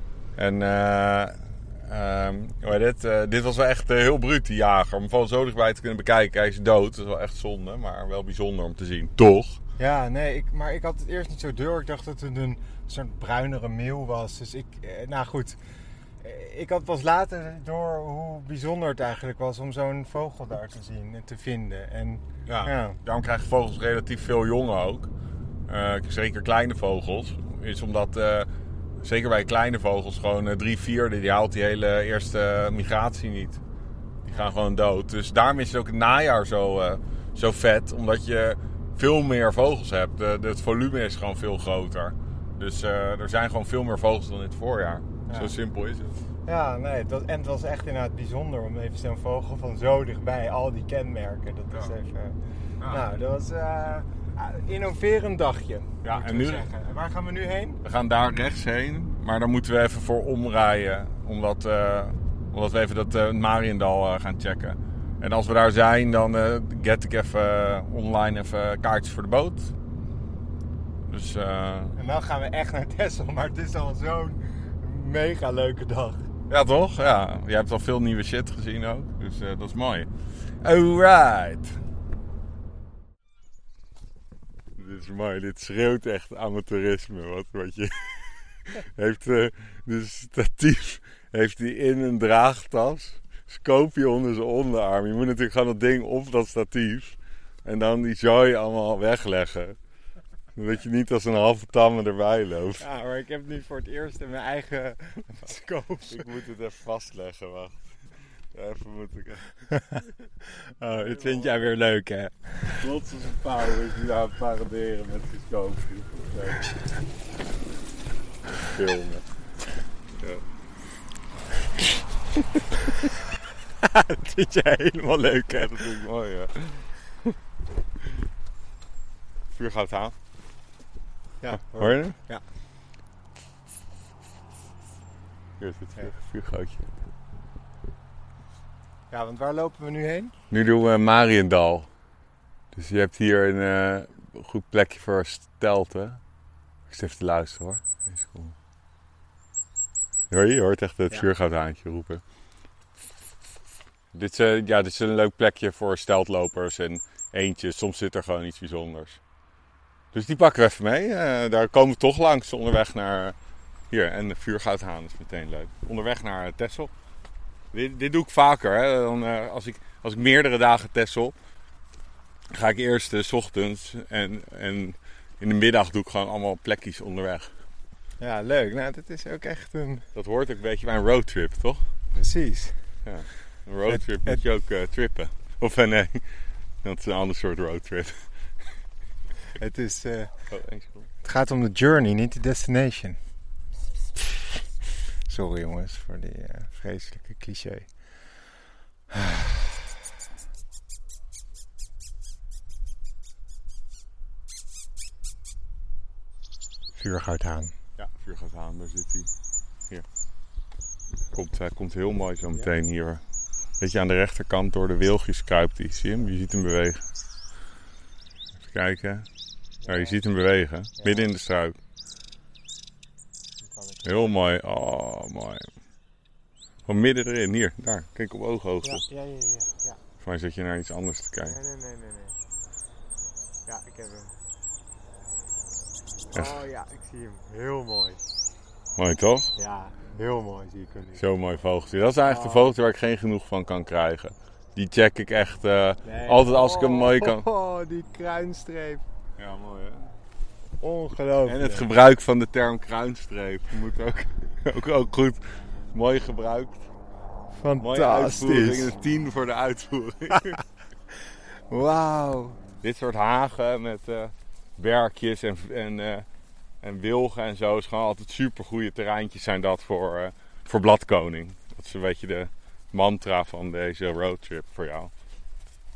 En eh, ehm, hoe heet dit? Eh, dit was wel echt eh, heel bruut, die jager. Om hem van zo dichtbij te kunnen bekijken. Hij is dood. Dat is wel echt zonde, maar wel bijzonder om te zien. Toch? Ja, nee, ik, maar ik had het eerst niet zo door. Ik dacht dat het een soort bruinere meeuw was. Dus ik, eh, nou goed. Eh, Ik had pas later door hoe bijzonder het eigenlijk was om zo'n vogel daar te zien en te vinden. En Ja. ja, Daarom krijgen vogels relatief veel jongen ook. Eh, zeker kleine vogels. Is omdat, eh, zeker bij kleine vogels, gewoon eh, drie vierde, die haalt die hele eerste migratie niet. Die gaan gewoon dood. Dus daarom is het ook het najaar zo, zo vet. Omdat je veel meer vogels hebt. De, het volume is gewoon veel groter. Dus er zijn gewoon veel meer vogels dan in het voorjaar. Ja. Zo simpel is het. ja nee, het was, en het was echt inderdaad bijzonder om even zo'n vogel van zo dichtbij, al die kenmerken. Dat is even. Nou, dat was een innoverend dagje. Ja, en nu- zeggen. Waar gaan we nu heen? We gaan daar rechts heen, maar daar moeten we even voor omrijden. Omdat, eh, omdat we even dat eh Mariendal gaan checken. En als we daar zijn, dan get ik even online even kaartjes voor de boot. Dus En dan gaan we echt naar Texel, maar het is al zo'n mega leuke dag. ja toch? Ja, je hebt al veel nieuwe shit gezien ook. Dus eh, dat is mooi. Alright. Dit is mooi. Dit schreeuwt echt amateurisme. Wat, wat je... heeft de statief heeft hij in een draagtas. Scoopje onder zijn onderarm. Je moet natuurlijk gewoon dat ding op dat statief. En dan die zooi allemaal wegleggen. Dat je niet als een halve tamme erbij loopt. Ja, maar ik heb nu voor het eerst in mijn eigen scope. Ik moet het even vastleggen, wacht. Even moet ik... Oh, dit vind jij weer leuk, hè? Trots als een pauw is die aan het paraderen met zijn scope. Filmen. Ja. dat vind jij helemaal leuk, hè? Dat vind ik mooi, ja. Vuur gaat aan. Ja, Hoor je? Ja. Hier is het vuur, vuurgootje. Ja, want waar lopen we nu heen? Nu doen we Mariendal. Dus je hebt hier een eh, goed plekje voor stelten. Ik zit even te luisteren hoor. Deze seconde. Hoor je? Je hoort echt het Ja. vuurgoudhaantje roepen. Dit is, eh, ja, dit is een leuk plekje voor steltlopers en eentje. Soms zit er gewoon iets bijzonders. Dus die pakken we even mee. Eh, daar komen we toch langs onderweg naar... Hier, en de vuurgoudhaan is meteen leuk. Onderweg naar Texel. Dit, dit doe ik vaker. Hè. Dan, eh, als, ik, als ik meerdere dagen Texel, ga ik eerst eh, 's ochtends en, en in de middag doe ik gewoon allemaal plekjes onderweg. Ja, leuk. Nou, dit is ook echt een... Dat hoort ook een beetje bij een roadtrip, toch? Precies. Een roadtrip moet je ook eh, trippen. Of eh, nee, dat is een ander soort roadtrip. Het, is, eh, Oh, het gaat om de journey, niet de destination. Sorry jongens voor die eh, vreselijke cliché. Vuurgoudhaan. Ja, vuur gaat aan, daar zit hij. Hier. Komt, hij komt heel mooi zo meteen hier. Beetje aan de rechterkant door de wilgjes kruipt hij. Zie je hem? Je ziet hem bewegen. Even kijken. Ja, je ziet hem bewegen. Midden in de struik. Heel mooi. Oh, mooi. Gewoon midden erin. Hier, daar. Kijk op ooghoogte. ja, ja, ja. ja. Volgens mij zit je naar iets anders te kijken. Nee, nee, nee, nee, nee. Ja, ik heb hem. Echt? Oh ja, ik zie hem. Heel mooi. Mooi toch? Ja, heel mooi zie ik hem nu. Zo'n mooi vogeltje. Dat is eigenlijk de Oh. foto waar ik geen genoeg van kan krijgen. Die check ik echt eh, Nee. altijd als ik hem Oh, mooi kan. Oh, die kruinstreep. Ja, mooi hè. Ongelooflijk. En het gebruik van de term kruinstreep moet ook, ook, ook goed. Mooi gebruikt. Fantastisch. Een 10 voor de uitvoering. Wauw. Dit soort hagen met eh berkjes en, en, eh, en wilgen en zo is gewoon altijd super goede terreintjes zijn dat voor, eh, voor bladkoning. Dat is een beetje de mantra van deze roadtrip voor jou.